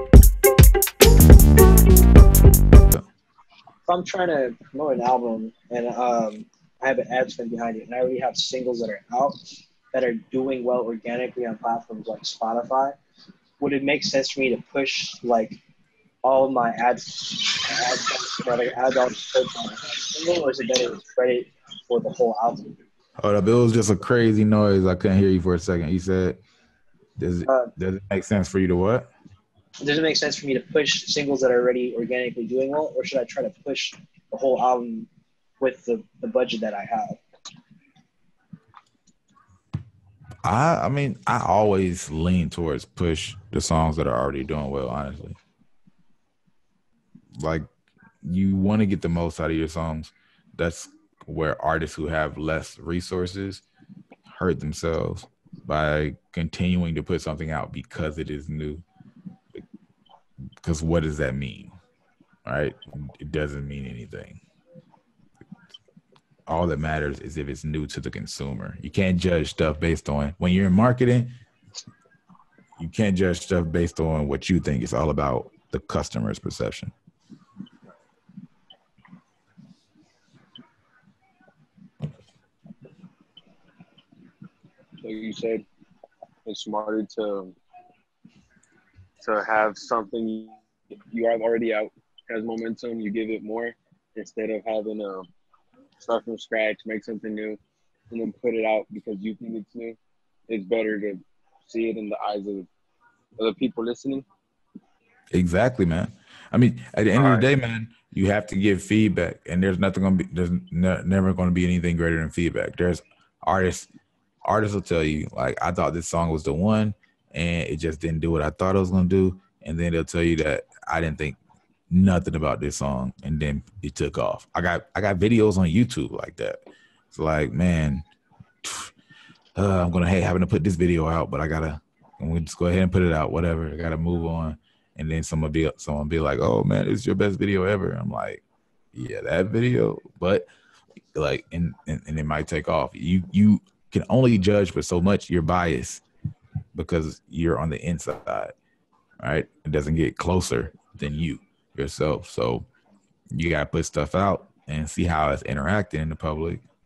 if I'm trying to promote an album and um, I have an ad spend behind it, and I already have singles that are out that are doing well organically on platforms like Spotify, would it make sense for me to push like all of my ads, ads or is it better spread it for the whole album? Hold up, it was just a crazy noise. I couldn't hear you for a second. You said, "Does it, Uh, does it make sense for you to what?" Does it make sense for me to push singles that are already organically doing well, or should I try to push the whole album with the, the budget that I have? I I mean, I always lean towards push the songs that are already doing well, honestly. Like you want to get the most out of your songs. That's where artists who have less resources hurt themselves by continuing to put something out because it is new. Because what does that mean? Right? It doesn't mean anything all that matters is if it's new to the consumer. You can't judge stuff based on when you're in marketing, you can't judge stuff based on what you think. It's all about the customer's perception. So you said it's smarter to to have something you have already out has momentum. You give it more instead of having to start from scratch, make something new, and then put it out because you think it's new. It's better to see it in the eyes of other people listening. Exactly, man. I mean, at the end All of the day, man, you have to give feedback, and there's nothing gonna be. There's ne- never gonna be anything greater than feedback. There's artists. Artists will tell you, like, I thought this song was the one, and it just didn't do what I thought it was gonna do, and then they'll tell you that I didn't think nothing about this song, and then it took off. I got I got videos on YouTube like that. It's like, man, uh, I'm gonna hate having to put this video out, but I gotta. I'm gonna just go ahead and put it out. Whatever. I gotta move on and then someone be someone be like, "Oh man, it's your best video ever." I'm like, "Yeah, that video," but like, and, and and it might take off. You you can only judge for so much. You're biased because you're on the inside, right? It doesn't get closer than you yourself. So you gotta put stuff out and see how it's interacting in the public,